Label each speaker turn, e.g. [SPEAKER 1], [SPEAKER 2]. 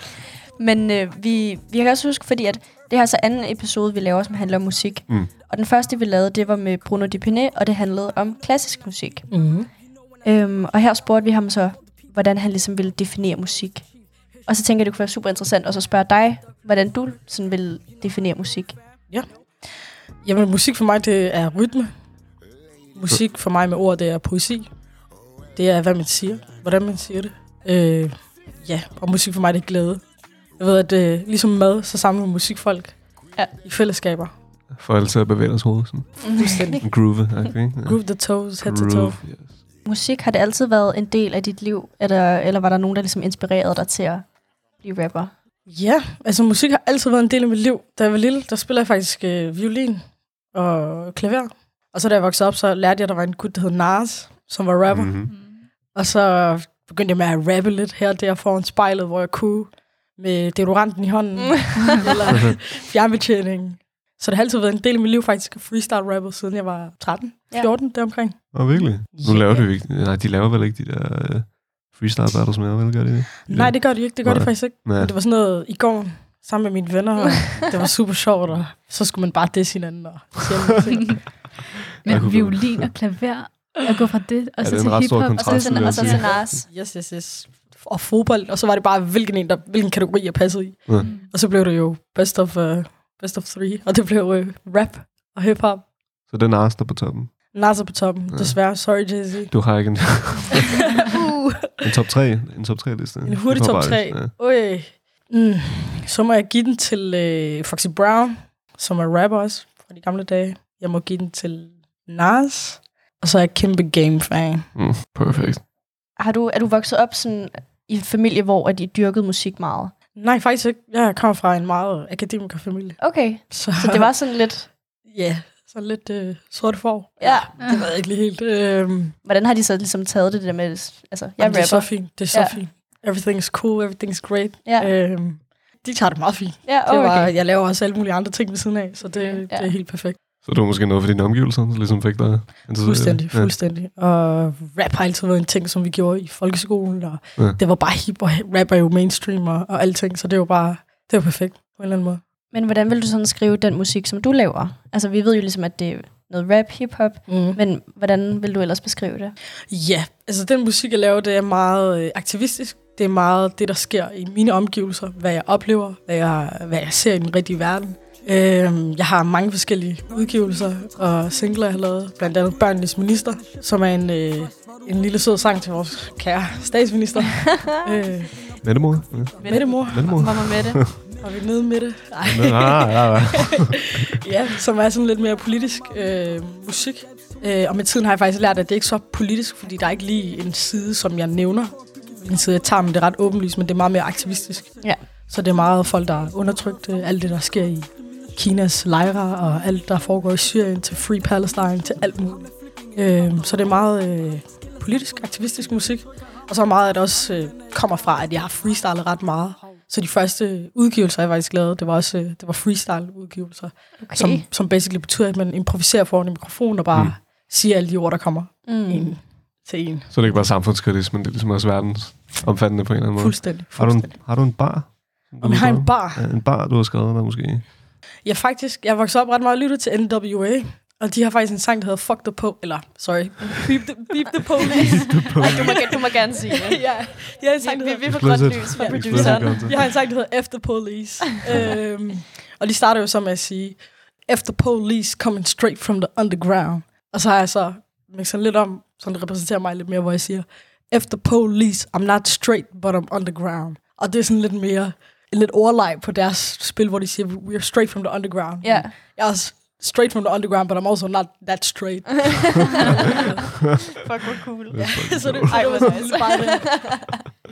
[SPEAKER 1] Men øh, vi, vi kan også huske, fordi at det her er så anden episode, vi laver, som handler om musik.
[SPEAKER 2] Mm.
[SPEAKER 1] Og den første, vi lavede, det var med Bruno Dipiné, og det handlede om klassisk musik.
[SPEAKER 3] mm-hmm.
[SPEAKER 1] Øhm, og her spurgte vi ham så, hvordan han ligesom ville definere musik. Og så tænker jeg, det kunne være super interessant at så spørge dig, hvordan du sådan vil definere musik.
[SPEAKER 3] Jamen, musik for mig, det er rytme. Musik for mig med ord, det er poesi. Det er, hvad man siger. Hvordan man siger det. Øh, ja, og musik for mig, det er glæde. Jeg ved, at øh, ligesom mad, så samler man musikfolk
[SPEAKER 1] Ja.
[SPEAKER 3] i fællesskaber.
[SPEAKER 2] For altid at bevæge deres hoved. Sådan.
[SPEAKER 3] Fuldstændig.
[SPEAKER 2] En groove, okay? Ja.
[SPEAKER 3] Groove the toes, head to toe.
[SPEAKER 2] Groove, yes.
[SPEAKER 1] Musik, har det altid været en del af dit liv? Eller, eller var der nogen, der ligesom inspirerede dig til at blive rapper?
[SPEAKER 3] Ja, altså musik har altid været en del af mit liv. Da jeg var lille, der spillede jeg faktisk øh, violin og klaver. Og så da jeg voksede op, så lærte jeg, at der var en gut, der hed Nas, som var rapper. Mm.
[SPEAKER 2] Mm-hmm.
[SPEAKER 3] Og så begyndte jeg med at rappe lidt her og der foran spejlet, hvor jeg kunne med deodoranten i hånden, eller fjernbetjeningen. Så det har altid været en del af mit liv faktisk at freestyle rappet, siden jeg var 13,
[SPEAKER 1] Ja.
[SPEAKER 3] 14 deromkring.
[SPEAKER 2] Åh, virkelig? Nu
[SPEAKER 3] Ja.
[SPEAKER 2] laver jo ikke... Nej, de laver vel ikke de der uh, freestyle battles mere, vel? Gør de det?
[SPEAKER 3] Nej, det gør de ikke. Det gør
[SPEAKER 2] Nej.
[SPEAKER 3] de faktisk ikke.
[SPEAKER 2] Nej.
[SPEAKER 3] Men det var sådan noget i går sammen med mine venner, og det var super sjovt, og så skulle man bare disse hinanden og
[SPEAKER 4] Men violin og klaver, at gå fra det, og
[SPEAKER 2] Ja,
[SPEAKER 4] så
[SPEAKER 2] det
[SPEAKER 4] til hiphop.
[SPEAKER 1] Og så, til, og så til Nas.
[SPEAKER 3] Yes, yes, yes. Og fodbold, og så var det bare, hvilken, en, der, hvilken kategori jeg passede i.
[SPEAKER 2] Ja.
[SPEAKER 3] Og så blev det jo best of, uh, best of three, og det blev uh, rap og hip-hop.
[SPEAKER 2] Så det er Nas, der er på toppen.
[SPEAKER 3] Nas er på toppen,
[SPEAKER 2] Ja.
[SPEAKER 3] desværre. Sorry, Jay-Z.
[SPEAKER 2] Du har ikke en, En top 3, en top 3 liste.
[SPEAKER 3] En hurtig top tre.
[SPEAKER 2] Ja.
[SPEAKER 3] Ui. Mm. Så må jeg give den til uh, Foxy Brown, som er rapper også fra de gamle dage. Jeg må give den til Nas. Og så er jeg kæmpe game-fan.
[SPEAKER 2] Mm, perfekt.
[SPEAKER 1] Har du, er du vokset op sådan i en familie, hvor at I dyrkede musik meget?
[SPEAKER 3] Nej, faktisk ikke. Jeg kommer fra en meget akademikerfamilie.
[SPEAKER 1] Okay,
[SPEAKER 3] Så,
[SPEAKER 1] så det var sådan lidt...
[SPEAKER 3] Ja, sådan lidt øh, sort for.
[SPEAKER 1] Ja.
[SPEAKER 3] Det ved jeg ikke lige helt. Øhm,
[SPEAKER 1] Hvordan har de så ligesom taget det der med... Altså, jeg
[SPEAKER 3] Jamen, det er så
[SPEAKER 1] rapper.
[SPEAKER 3] fint. Det er så
[SPEAKER 1] Ja.
[SPEAKER 3] ja. fint. Everything's cool, everything's great.
[SPEAKER 1] Ja.
[SPEAKER 3] Øhm, de tager det meget fint.
[SPEAKER 1] Ja,
[SPEAKER 3] Det
[SPEAKER 1] okay.
[SPEAKER 3] var, jeg laver også alle mulige andre ting ved siden af, så det, ja. det
[SPEAKER 1] Ja.
[SPEAKER 3] er helt perfekt.
[SPEAKER 2] Så det var måske noget for dine omgivelser, der ligesom fik dig det?
[SPEAKER 3] Fuldstændig, fuldstændig. Og rap har altid været en ting, som vi gjorde i folkeskolen, og
[SPEAKER 2] Ja.
[SPEAKER 3] ja. det var bare hip, og rap er jo mainstream og, og alting, så det var bare, det var perfekt på en eller anden måde.
[SPEAKER 1] Men hvordan vil du sådan skrive den musik, som du laver? Altså, vi ved jo ligesom, at det er noget rap, hip-hop,
[SPEAKER 3] Mm.
[SPEAKER 1] men hvordan vil du ellers beskrive det?
[SPEAKER 3] Ja, altså den musik, jeg laver, det er meget øh, aktivistisk. Det er meget det, der sker i mine omgivelser, hvad jeg oplever, hvad jeg, hvad jeg ser i den rigtige verden. Øhm, jeg har mange forskellige udgivelser og singler, jeg har lavet. Blandt andet Børnenes Minister, som er en, øh, en lille sød sang til vores kære statsminister. øh,
[SPEAKER 2] Mettemor? Ja.
[SPEAKER 3] Mette Mor.
[SPEAKER 2] Mettemor?
[SPEAKER 1] Mamma med
[SPEAKER 3] Og vi er nede med det. Nej.
[SPEAKER 2] Ja, ja, ja.
[SPEAKER 3] ja, som er sådan lidt mere politisk øh, musik. Øh, og med tiden har jeg faktisk lært, at det ikke er så politisk, fordi der er ikke lige en side, som jeg nævner. En side, jeg tager, men det er ret åbenlyst, men det er meget mere aktivistisk.
[SPEAKER 1] Ja.
[SPEAKER 3] Så det er meget folk, der er undertrykt. øh, Alt det, der sker i Kinas lejre, og alt, der foregår i Syrien, til Free Palestine, til alt muligt. Øh, så det er meget øh, politisk, aktivistisk musik. Og så meget, at det også øh, kommer fra, at jeg har freestylet ret meget. Så de første udgivelser, jeg faktisk lavede, det var også øh, det var freestyle-udgivelser,
[SPEAKER 1] Okay.
[SPEAKER 3] som, som basically betyder, at man improviserer foran en mikrofon og bare
[SPEAKER 2] Mm.
[SPEAKER 3] siger alle de ord, der kommer
[SPEAKER 1] mm.
[SPEAKER 3] en til en.
[SPEAKER 2] Så det er ikke bare samfundskritisk, men det er ligesom også verdens omfattende på en eller anden måde.
[SPEAKER 3] Fuldstændig.
[SPEAKER 2] Har du, en,
[SPEAKER 3] fuldstændig.
[SPEAKER 2] har du en bar?
[SPEAKER 3] Om jeg har en bar?
[SPEAKER 2] Ja, en bar, du har skrevet der måske.
[SPEAKER 3] Ja, faktisk. Jeg voksede op ret meget og lyttede til NWA. Og de har faktisk en sang, der hedder Fuck the Po... Eller, sorry. Beep the, beep the Police.
[SPEAKER 1] Ej, du, må, du må gerne sige det.
[SPEAKER 3] ja, de har en sang, der hedder...
[SPEAKER 1] vi, vi får grønt lys fra produceren.
[SPEAKER 3] Jeg har en sang, der hedder F the Police. øhm, og de starter jo så med at sige, F the Police coming straight from the underground. Og så har jeg så mixet lidt om, så det repræsenterer mig lidt mere, hvor jeg siger, F the Police, I'm not straight, but I'm underground. Og det er sådan lidt mere, en lidt overleg på deres spil, hvor de siger, we're straight from the underground.
[SPEAKER 1] Ja.
[SPEAKER 3] Jeg er også straight from the underground, but I'm also not that straight.
[SPEAKER 1] Fuck, hvor cool.
[SPEAKER 3] Så det.
[SPEAKER 1] Ej,
[SPEAKER 3] det var
[SPEAKER 1] hvor
[SPEAKER 3] sådan
[SPEAKER 1] nice.
[SPEAKER 3] lidt bare det.